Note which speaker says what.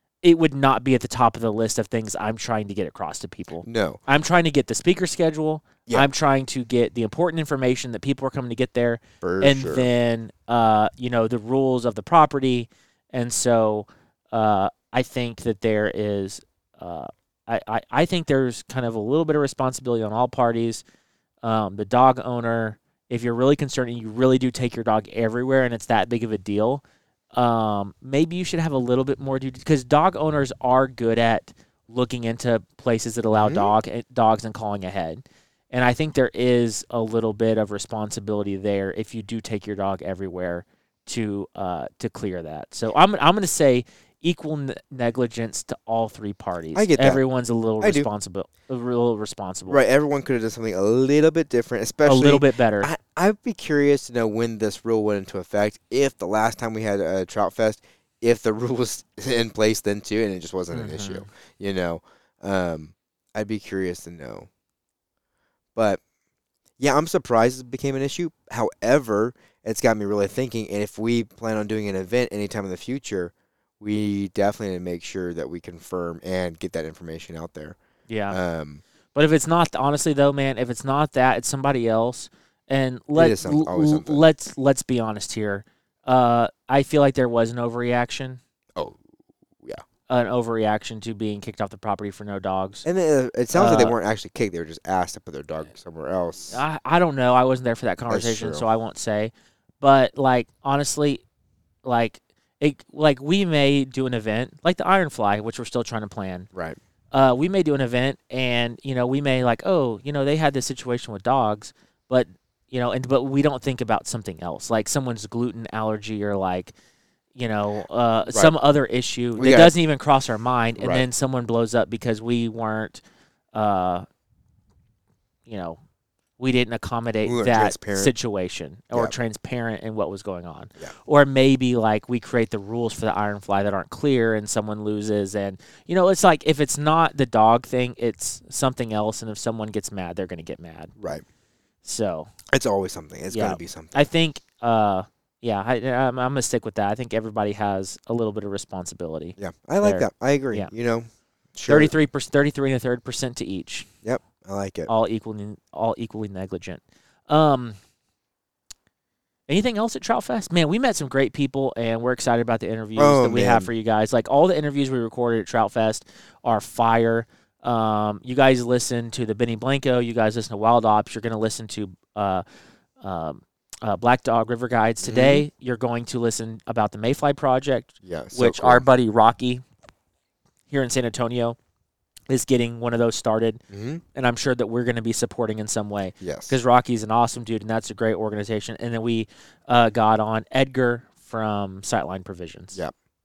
Speaker 1: it would not be at the top of the list of things I'm trying to get across to people.
Speaker 2: No.
Speaker 1: I'm trying to get the speaker schedule.
Speaker 2: Yeah.
Speaker 1: I'm trying to get the important information that people are coming to get there,
Speaker 2: For
Speaker 1: and
Speaker 2: sure.
Speaker 1: then uh, you know the rules of the property. And so uh, I think that there is, uh, I, I I think there's kind of a little bit of responsibility on all parties. Um, the dog owner, if you're really concerned and you really do take your dog everywhere, and it's that big of a deal, um, maybe you should have a little bit more due because dog owners are good at looking into places that allow
Speaker 2: Mhm.
Speaker 1: dog dogs and calling ahead. And I think there is a little bit of responsibility there if you do take your dog everywhere to uh, to clear that. So I'm I'm going to say equal ne- negligence to all three parties.
Speaker 2: I get that.
Speaker 1: Everyone's a little
Speaker 2: I do.
Speaker 1: responsible, a little responsible,
Speaker 2: Right, everyone could have done something a little bit different,
Speaker 1: A
Speaker 2: especially
Speaker 1: little bit better.
Speaker 2: I, I'd be curious to know when this rule went into effect. If the last time we had a trout fest, if the rule was in place then too, and it just wasn't an issue,
Speaker 1: Mhm.
Speaker 2: you know, um, I'd be curious to know. But yeah, I'm surprised it became an issue. However, it's got me really thinking. And if we plan on doing an event anytime in the future, we definitely need to make sure that we confirm and get that information out there.
Speaker 1: yeah.
Speaker 2: Um,
Speaker 1: But if it's not, honestly though, man, if it's not that, it's somebody else. And let's
Speaker 2: is some- always something.
Speaker 1: let's let's be honest here. Uh, I feel like there was an overreaction,
Speaker 2: oh, yeah.
Speaker 1: an overreaction to being kicked off the property for no dogs.
Speaker 2: And then, uh, it sounds like
Speaker 1: Uh,
Speaker 2: they weren't actually kicked; they were just asked to put their dog somewhere else.
Speaker 1: I, I don't know. I wasn't there for that conversation,
Speaker 2: true.
Speaker 1: so I won't say. But like honestly, like it like we may do an event like the Iron Fly, which we're still trying to plan.
Speaker 2: right.
Speaker 1: uh, we may do an event and you know we may like oh you know they had this situation with dogs but you know and but we don't think about something else like someone's gluten allergy or like you know uh, some other issue
Speaker 2: We
Speaker 1: that
Speaker 2: gotta-
Speaker 1: doesn't even cross our mind and
Speaker 2: Right.
Speaker 1: then someone blows up because we weren't uh, you know we didn't accommodate
Speaker 2: We weren't
Speaker 1: that
Speaker 2: transparent.
Speaker 1: situation or
Speaker 2: Yeah.
Speaker 1: transparent in what was going on
Speaker 2: Yeah.
Speaker 1: or maybe like we create the rules for the iron fly that aren't clear and someone loses and you know it's like if it's not the dog thing it's something else and if someone gets mad they're going to get mad
Speaker 2: Right.
Speaker 1: so
Speaker 2: It's always something. It's
Speaker 1: Yeah.
Speaker 2: gonna be something.
Speaker 1: i think uh yeah I, I'm, I'm gonna stick with that i think everybody has a little bit of responsibility
Speaker 2: yeah, I like
Speaker 1: There.
Speaker 2: that. I agree.
Speaker 1: Yeah.
Speaker 2: You know, sure.
Speaker 1: 33 percent 33 and a third percent to each
Speaker 2: Yep, I like it.
Speaker 1: all equally all equally negligent. Um, anything else at Trout Fest? Man, we met some great people, and we're excited about the interviews
Speaker 2: Oh,
Speaker 1: that we have
Speaker 2: man.
Speaker 1: for you guys. Like all the interviews we recorded at Trout Fest are fire. Um, you guys listen to the Benny Blanco. You guys listen to Wild Ops. You're going to listen to uh, um, uh, Black Dog River Guides
Speaker 2: Mm-hmm.
Speaker 1: today. You're going to listen about the Mayfly Project,
Speaker 2: yeah, so
Speaker 1: which
Speaker 2: cool.
Speaker 1: our buddy Rocky here in San Antonio is getting one of those started
Speaker 2: Mhm.
Speaker 1: and I'm sure that we're going to be supporting in some way
Speaker 2: yes,
Speaker 1: because Rocky's an awesome dude, and that's a great organization. And then we uh, got on Edgar from Sightline Provisions.
Speaker 2: Yep.